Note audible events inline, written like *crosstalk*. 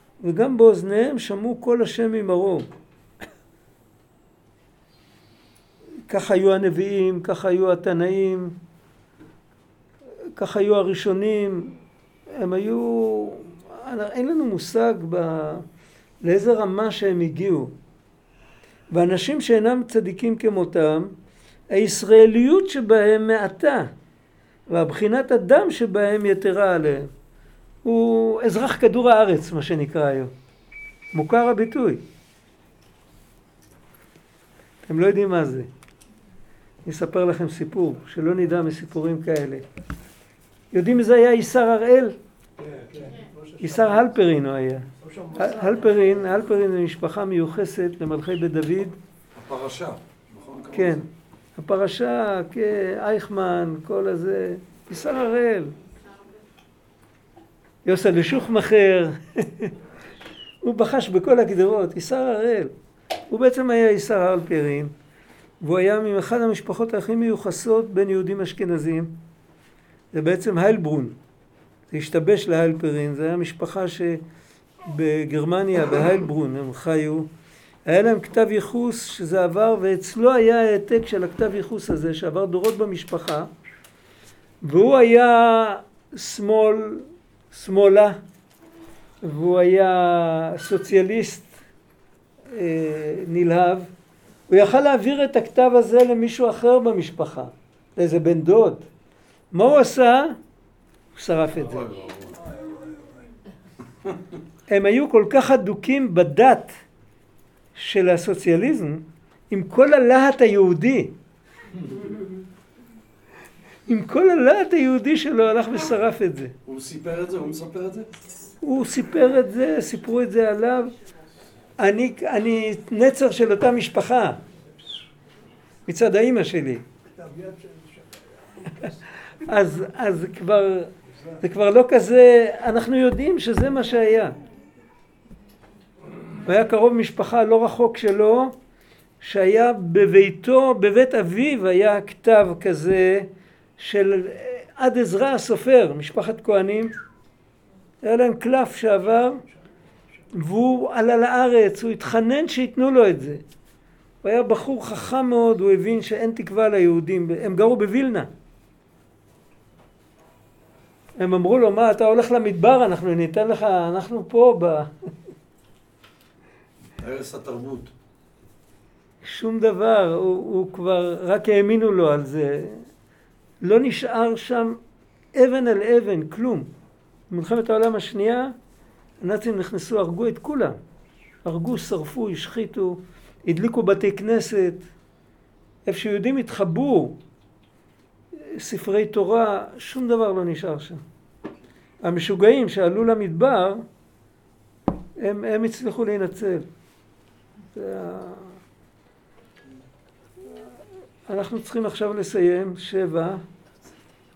וגם באוזניהם שמעו קול השם ממרום. כך היו הנביאים, כך היו התנאים, כך היו הראשונים, הם היו, אין לנו מושג ב... לאיזה רמה שהם הגיעו. ואנשים שאינם צדיקים כמותם, הישראליות שבהם מעטה, והבחינת הדם שבהם יתרה עליהם. הוא אזרח כדור הארץ, מה שנקרא היום. מוכר הביטוי. אתם לא יודעים מה זה. אני אספר לכם סיפור, שלא נדע מסיפורים כאלה. יודעים מי זה היה איסר הראל? כן, כן. איסר הלפרין הוא היה. הלפרין, הלפרין זה משפחה מיוחסת למלכי בית דוד. הפרשה, נכון? כן. הפרשה, כן, אייכמן, כל הזה. איסר הראל. יוסה לשוחמכר. *laughs* הוא בחש בכל הגדרות, איסר הראל. הוא בעצם היה איסר הלפרין. והוא היה מאחד המשפחות הכי מיוחסות בין יהודים אשכנזים. זה בעצם היילברון. זה השתבש להיילפרין, זה היה משפחה שבגרמניה, בהיילברון, הם חיו. היה להם כתב ייחוס שזה עבר, ואצלו היה העתק של הכתב ייחוס הזה, שעבר דורות במשפחה. והוא היה שמאל, שמאלה, והוא היה סוציאליסט אה, נלהב. הוא יכל להעביר את הכתב הזה למישהו אחר במשפחה, לאיזה בן דוד. מה הוא עשה? הוא שרף את זה. הם היו כל כך אדוקים בדת של הסוציאליזם, עם כל הלהט היהודי. עם כל הלהט היהודי שלו הלך ושרף את זה. הוא סיפר את זה? הוא מספר את זה? הוא סיפר את זה, סיפרו את זה עליו. אני, אני נצר של אותה משפחה, מצד האימא שלי. אז, אז כבר, זה כבר לא כזה, אנחנו יודעים שזה מה שהיה. הוא היה קרוב משפחה לא רחוק שלו, שהיה בביתו, בבית אביו היה כתב כזה של עד עזרא הסופר, משפחת כהנים. היה להם קלף שעבר, והוא עלה לארץ, הוא התחנן שייתנו לו את זה. הוא היה בחור חכם מאוד, הוא הבין שאין תקווה ליהודים, הם גרו בווילנה. הם אמרו לו, מה, אתה הולך למדבר, אנחנו ניתן לך, אנחנו פה ב... הרס התרבות. שום דבר, הוא, הוא כבר, רק האמינו לו על זה. לא נשאר שם אבן על אבן, כלום. במלחמת העולם השנייה, הנאצים נכנסו, הרגו את כולם. הרגו, שרפו, השחיתו, הדליקו בתי כנסת. איפה שיהודים התחבאו, ספרי תורה, שום דבר לא נשאר שם. המשוגעים שעלו למדבר, הם, הם הצליחו להינצל. אנחנו צריכים עכשיו לסיים, שבע.